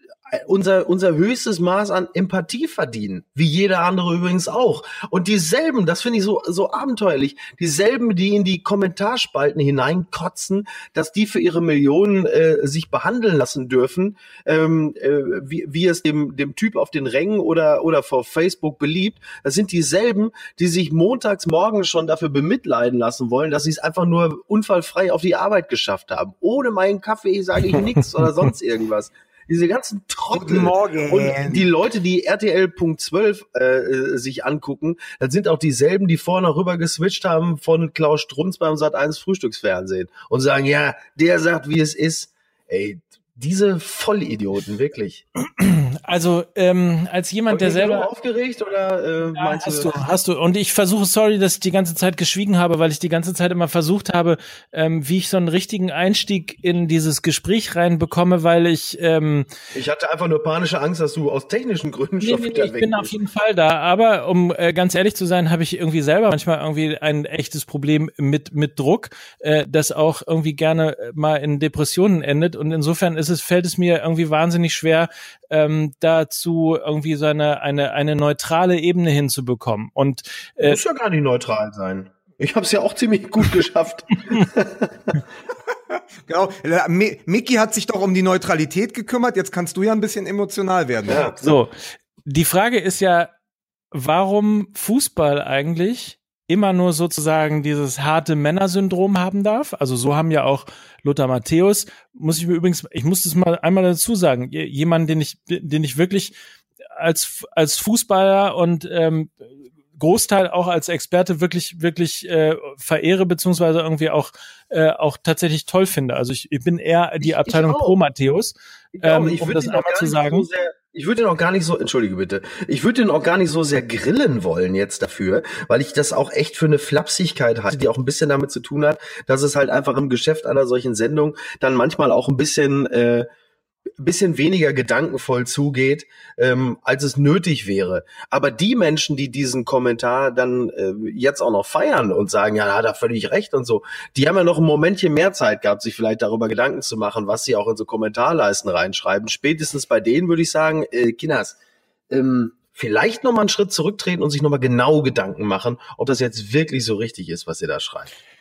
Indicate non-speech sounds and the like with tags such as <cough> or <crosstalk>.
unser, unser höchstes Maß an Empathie verdienen, wie jeder andere übrigens auch. Und dieselben, das finde ich so, so abenteuerlich, dieselben, die in die Kommentarspalten hineinkotzen, dass die für ihre Millionen äh, sich behandeln lassen dürfen, ähm, äh, wie, wie es dem, dem Typ auf den Rängen oder, oder vor Facebook beliebt. Das sind dieselben, die sich montags morgens schon dafür bemitleiden lassen wollen, dass sie es einfach nur unfallfrei auf die Arbeit geschafft haben. Ohne meinen Kaffee sage ich <laughs> nichts oder sonst irgendwas diese ganzen Trottel Morgen. und die Leute, die RTL.12 äh, sich angucken, das sind auch dieselben, die vorne rüber geswitcht haben von Klaus Strunz beim Sat1 Frühstücksfernsehen und sagen, ja, der sagt, wie es ist. Ey, diese Vollidioten, wirklich. Also ähm, als jemand, der selber aufgeregt oder äh, ja, meinst hast du? Hast du? Und ich versuche, sorry, dass ich die ganze Zeit geschwiegen habe, weil ich die ganze Zeit immer versucht habe, ähm, wie ich so einen richtigen Einstieg in dieses Gespräch reinbekomme, weil ich ähm, ich hatte einfach nur panische Angst, dass du aus technischen Gründen nee, schon nee, wieder nee, ich bin bist. auf jeden Fall da. Aber um äh, ganz ehrlich zu sein, habe ich irgendwie selber manchmal irgendwie ein echtes Problem mit mit Druck, äh, das auch irgendwie gerne mal in Depressionen endet. Und insofern ist es fällt es mir irgendwie wahnsinnig schwer, ähm, dazu irgendwie so eine, eine, eine neutrale Ebene hinzubekommen. Und äh, muss ja gar nicht neutral sein. Ich habe es ja auch ziemlich gut geschafft. <laughs> <laughs> genau. Mickey hat sich doch um die Neutralität gekümmert. Jetzt kannst du ja ein bisschen emotional werden. Ja. So, die Frage ist ja, warum Fußball eigentlich immer nur sozusagen dieses harte Männersyndrom haben darf. Also so haben ja auch Lothar Matthäus, muss ich mir übrigens, ich muss das mal einmal dazu sagen, jemand, den ich, den ich wirklich als, als Fußballer und ähm, Großteil auch als Experte wirklich wirklich äh, verehre beziehungsweise irgendwie auch äh, auch tatsächlich toll finde. Also ich, ich bin eher die Abteilung ich, ich Pro Matthäus, ähm, um das einmal zu sagen. So ich würde ihn auch gar nicht so, entschuldige bitte, ich würde ihn auch gar nicht so sehr grillen wollen jetzt dafür, weil ich das auch echt für eine Flapsigkeit hatte, die auch ein bisschen damit zu tun hat, dass es halt einfach im Geschäft einer solchen Sendung dann manchmal auch ein bisschen äh, bisschen weniger gedankenvoll zugeht, ähm, als es nötig wäre. Aber die Menschen, die diesen Kommentar dann äh, jetzt auch noch feiern und sagen, ja, hat er völlig recht und so, die haben ja noch ein Momentchen mehr Zeit gehabt, sich vielleicht darüber Gedanken zu machen, was sie auch in so Kommentarleisten reinschreiben. Spätestens bei denen würde ich sagen, äh, Kinas, ähm, vielleicht noch mal einen Schritt zurücktreten und sich noch mal genau Gedanken machen, ob das jetzt wirklich so richtig ist, was ihr da schreibt.